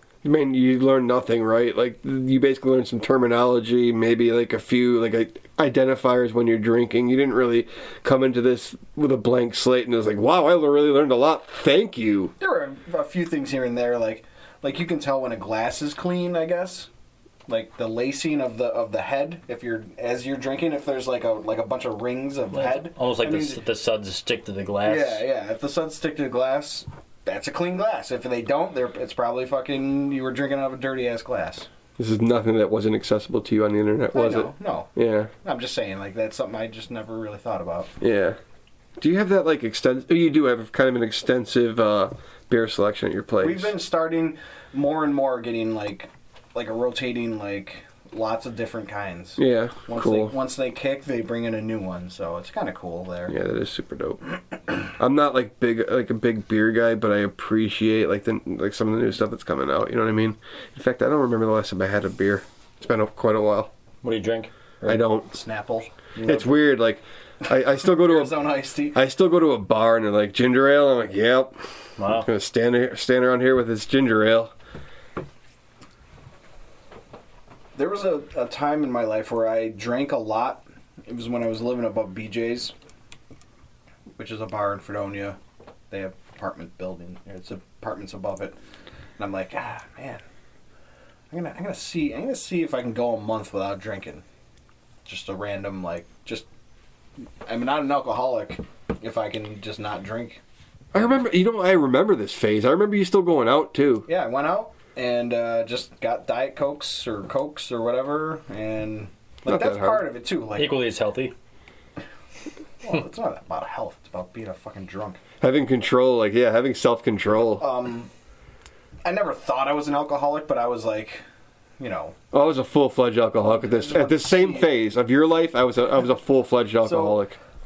I mean, you learn nothing, right? Like you basically learn some terminology, maybe like a few like i- identifiers when you're drinking. You didn't really come into this with a blank slate and it was like, "Wow, I really learned a lot. Thank you." There are a few things here and there, like like you can tell when a glass is clean. I guess. Like the lacing of the of the head, if you're as you're drinking, if there's like a like a bunch of rings of head, Almost like I the, mean, s the suds stick to the glass. Yeah, yeah. If the suds stick to the glass, that's a clean glass. If they don't, they're it's probably fucking you were drinking out of a dirty ass glass. This is nothing that wasn't accessible to you on the internet, I was know, No, it? Yeah. I'm just saying like that's something I just never really thought about. Yeah. Do you have that like extensive? You do have kind of an extensive uh, beer selection at your place. We've been starting more and more getting like like a rotating like lots of different kinds. Yeah. Once cool. they once they kick, they bring in a new one, so it's kind of cool there. Yeah, that is super dope. I'm not like big like a big beer guy, but I appreciate like the like some of the new stuff that's coming out. You know what I mean? In fact, I don't remember the last time I had a beer. It's been a- quite a while. What do you drink? I don't. Snapple, It's weird. Like, I, I still go to a Arizona iced tea. I still go to a bar and they're like ginger ale. I'm like, yep. Wow. I'm gonna stand here, stand around here with this ginger ale. There was a, a time in my life where I drank a lot. It was when I was living above BJ's, which is a bar in Fredonia. They have apartment building. It's apartments above it, and I'm like, ah, man, I'm gonna I'm gonna see I'm gonna see if I can go a month without drinking. Just a random like just. I'm not an alcoholic. If I can just not drink, I remember. You know, I remember this phase. I remember you still going out too. yeah, I went out and uh, just got diet cokes or cokes or whatever, and like Not that that's hard. part of it too. Like Equally as healthy. Well, it's not about health. It's about being a fucking drunk. Having control, like yeah, having self control. I never thought I was an alcoholic, but I was like, you know. I was a full fledged alcoholic at this at this same phase of your life. I was a I was a full fledged alcoholic.